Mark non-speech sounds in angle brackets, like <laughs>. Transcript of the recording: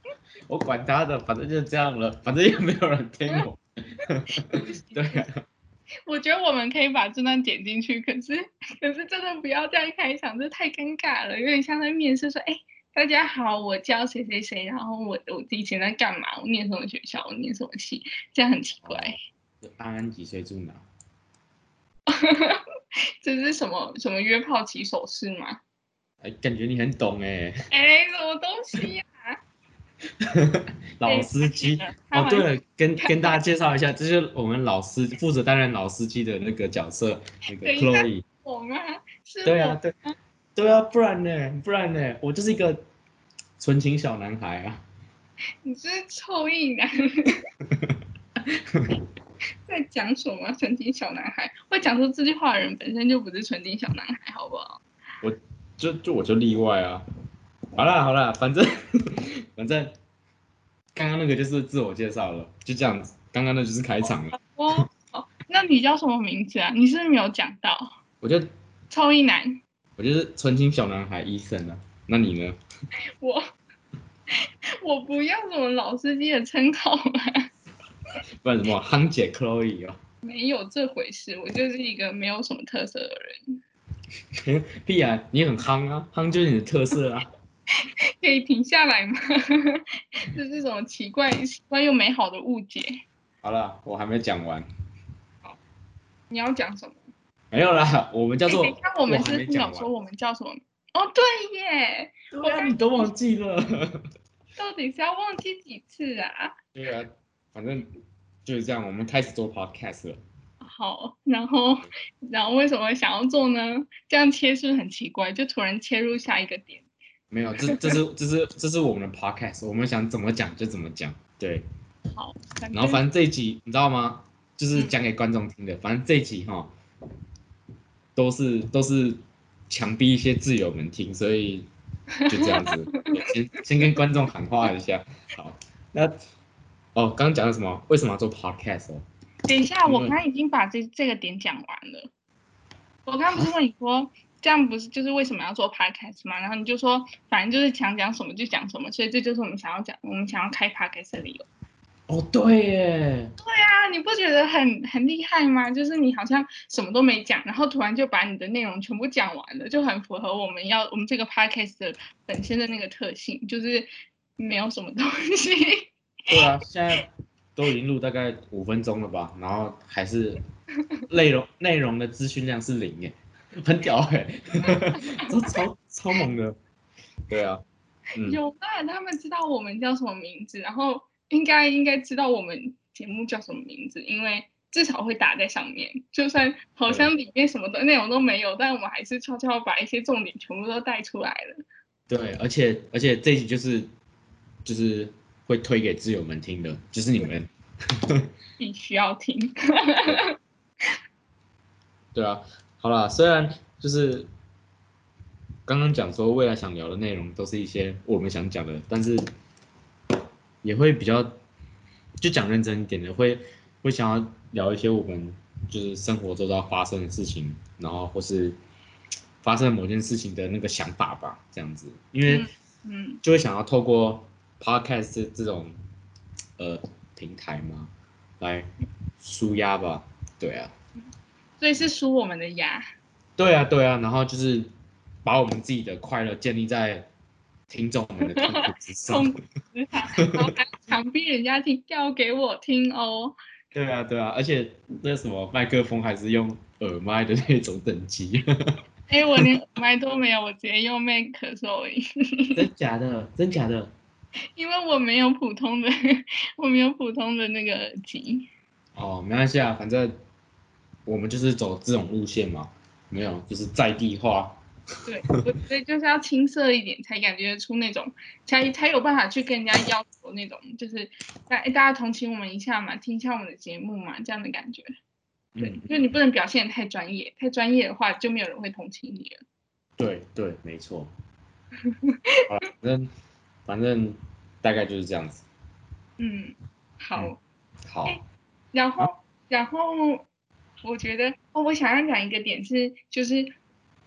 我管他的，反正就这样了，反正也没有人听我。 <laughs> 对啊，我觉得我们可以把这段剪进去，可是可是真的不要这样开场，这太尴尬了，有点像在面试说，哎，大家好，我叫谁谁谁，然后我我以前在干嘛，我念什么学校，我念什么系，这样很奇怪。安安几岁住哪？这是什么什么约炮起手式吗？哎，感觉你很懂哎，哎，什么东西呀、哎老司机。开哦，玩对了，跟跟大家介绍一下，这是我们老司负责担任老司机的那个角色，那个等一下 Chloe。我吗？是对我啊，对，对啊，不然呢？不然呢？我就是一个纯情小男孩啊。你是臭意男，在讲什么纯情小男孩？会讲出这句话的人本身就不是纯情小男孩，好不好？就就我就例外啊。好啦好啦，反正反正刚刚那个就是自我介绍了，就这样子。刚刚那就是开场了。哦，哦那你叫什么名字啊？你是不是没有讲到？我就臭意男，我就是纯情小男孩医生啊。那你呢？我我不要什么老司机的称号啊， <laughs> 不然什么夯姐 Chloe 哦？没有这回事，我就是一个没有什么特色的人。屁啊，你很夯啊，夯就是你的特色啊。可以停下来吗？ <laughs> 这是什么奇怪、奇怪又美好的误解？好啦，我还没讲完。你要讲什么？没有啦，我们叫做欸等一下我们还是没不讲想说完。我们叫什么？哦，对耶，对啊，你都忘记了。 <laughs> 到底是要忘记几次啊？对啊，反正就是这样。我们开始做 podcast 了。好，然后，然后为什么想要做呢？这样切是不是很奇怪？就突然切入下一个点。没有，这这是这是这是我们的 podcast，我们想怎么讲就怎么讲。对，好，反然后反正这一集你知道吗？就是讲给观众听的。反正这一集哈，都是都是强逼一些挚友们听，所以就这样子。对先先跟观众喊话一下。好，那哦，刚刚讲的什么？为什么要做 podcast 哦？等一下，因我为刚刚已经把这这个点讲完了。我刚刚不啊是问你说，这样不是就是为什么要做 podcast 吗？然后你就说，反正就是想讲什么就讲什么，所以这就是我们想要讲，我们想要开 podcast 的理由。哦，对耶，啊，你不觉得很很厉害吗？就是你好像什么都没讲，然后突然就把你的内容全部讲完了，就很符合我们要我们这个 podcast 的本身的那个特性，就是没有什么东西。 <laughs> 对啊，现在都已经录大概五分钟了吧，然后还是内容内容的资讯量是零耶，很屌 <laughs> 哎，这超超猛的。对啊，<laughs> 嗯，有啦，他们知道我们叫什么名字，然后应该应该知道我们节目叫什么名字，因为至少会打在上面。就算好像里面什么的内容都没有，但我们还是悄悄把一些重点全部都带出来了。对，而且而且这一集就是就是会推给挚友们听的，就是你们。必须要听， <laughs> 对啊，好啦，虽然就是刚刚讲说未来想聊的内容都是一些我们想讲的，但是也会比较就讲认真一点的，会会想要聊一些我们就是生活周遭发生的事情，然后或是发生某件事情的那个想法吧，这样子，因为嗯嗯，就会想要透过 podcast 这这种呃平台嘛，来舒压吧，对啊。所以是输我们的牙。对啊，对啊，然后就是把我们自己的快乐建立在听众们的痛苦之痛上。苦之下，然后还要强逼人家听，要给我听哦。对啊，对啊，而且那什么麦克风还是用耳麦的那种等级，哎，我连耳麦都没有，我直接用 Mac 收音，真假的？真假的？因为我没有普通的，我没有普通的那个耳机。哦，没关系啊，反正我们就是走这种路线嘛，没有，就是在地化。对，我觉得就是要青涩一点，才感觉出那种，才才有办法去跟人家要求那种，就是大哎大家同情我们一下嘛，听一下我们的节目嘛，这样的感觉。对，嗯，因为你不能表现得太专业，太专业的话就没有人会同情你了。对对，没错。好啦反正反正大概就是这样子。嗯，好。好，然后，然后我觉得哦，我想要讲一个点是，就是